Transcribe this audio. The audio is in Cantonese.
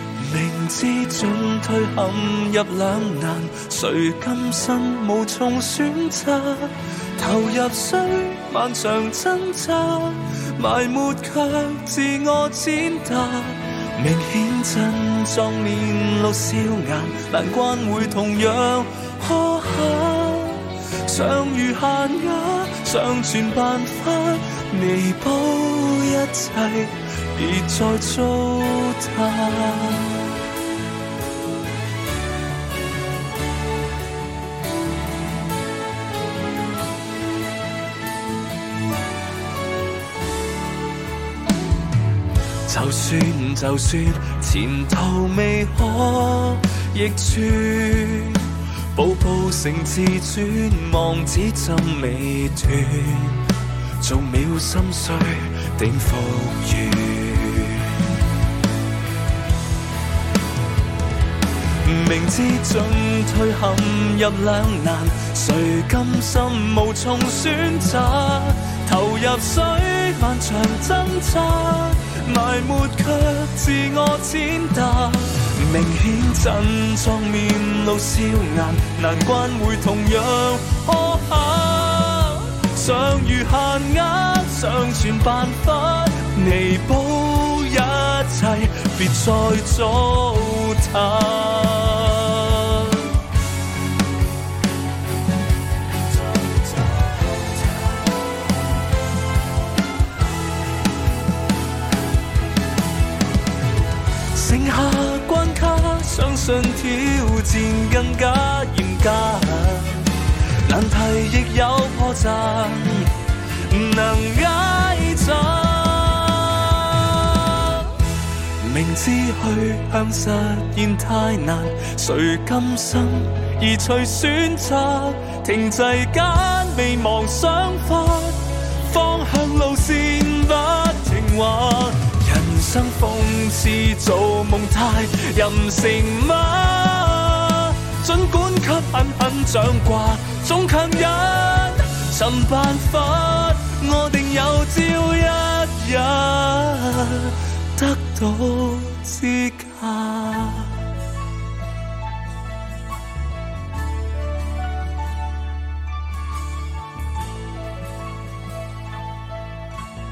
明知進退陷入兩難，誰甘心無從選擇？投入需漫長掙扎，埋沒卻自我踐踏。明顯真壯年老少眼，難關會同樣苛刻。尚如限額，尚存辦法彌補一切，別再糟蹋。就算就算前途未可逆轉，步步成自尊，望子針未斷，做秒心碎，定復原。明知進退陷入兩難，誰甘心無從選擇？投入水漫長掙扎，埋沒卻自我踐踏。明顯振作面露笑顏，難關會同樣苛刻。尚如限額，尚存辦法彌補一切，別再糟蹋。剩下關卡，相信挑戰更加嚴格，難題亦有破綻，唔能解責。明知去向實現太難，誰甘心而隨選擇？停滯間未忘想法，方向路線不停滑。人生諷刺做夢太任性嗎？儘管給狠狠掌摑，總強忍尋辦法，我定有朝一日。得到資格。